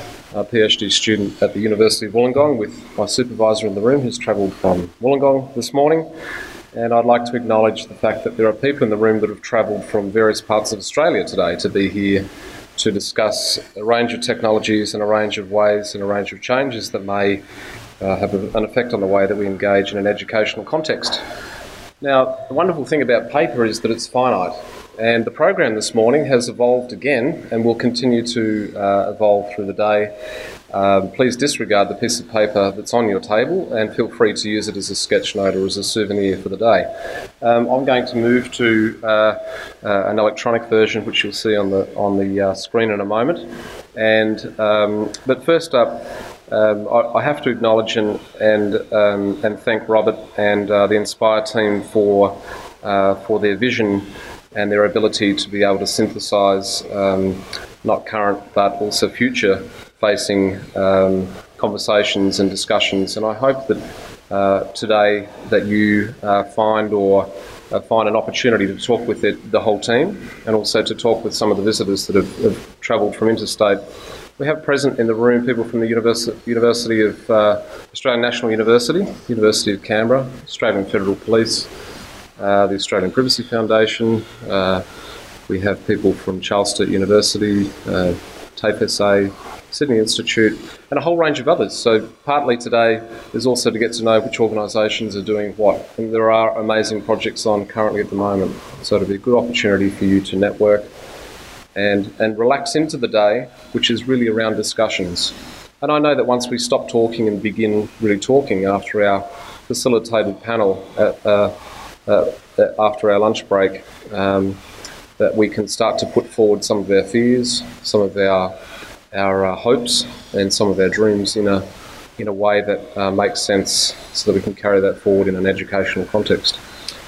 a PhD student at the University of Wollongong with my supervisor in the room who's travelled from Wollongong this morning. And I'd like to acknowledge the fact that there are people in the room that have travelled from various parts of Australia today to be here to discuss a range of technologies and a range of ways and a range of changes that may uh, have an effect on the way that we engage in an educational context. Now, the wonderful thing about paper is that it's finite. And the program this morning has evolved again and will continue to uh, evolve through the day. Um, please disregard the piece of paper that's on your table and feel free to use it as a sketch note or as a souvenir for the day. Um, I'm going to move to uh, uh, an electronic version, which you'll see on the on the uh, screen in a moment. And um, but first up, um, I, I, have to acknowledge and and um, and thank Robert and uh, the Inspire team for uh, for their vision and their ability to be able to synthesize um, not current but also future facing um, conversations and discussions. And I hope that uh, today that you uh, find or uh, find an opportunity to talk with the, the, whole team and also to talk with some of the visitors that have, have travelled from interstate. We have present in the room people from the University, University of uh, Australian National University, University of Canberra, Australian Federal Police, the Australian Privacy Foundation. Uh, we have people from Charles Sturt University, uh, TAFE SA, Sydney Institute, and a whole range of others. So, partly today is also to get to know which organisations are doing what. And there are amazing projects on currently at the moment. So, it'll be a good opportunity for you to network and, and relax into the day, which is really around discussions. And I know that once we stop talking and begin really talking after our facilitated panel at, uh, uh, after our lunch break, um, that we can start to put forward some of our fears, some of our our uh, hopes, and some of our dreams in a in a way that uh, makes sense, so that we can carry that forward in an educational context.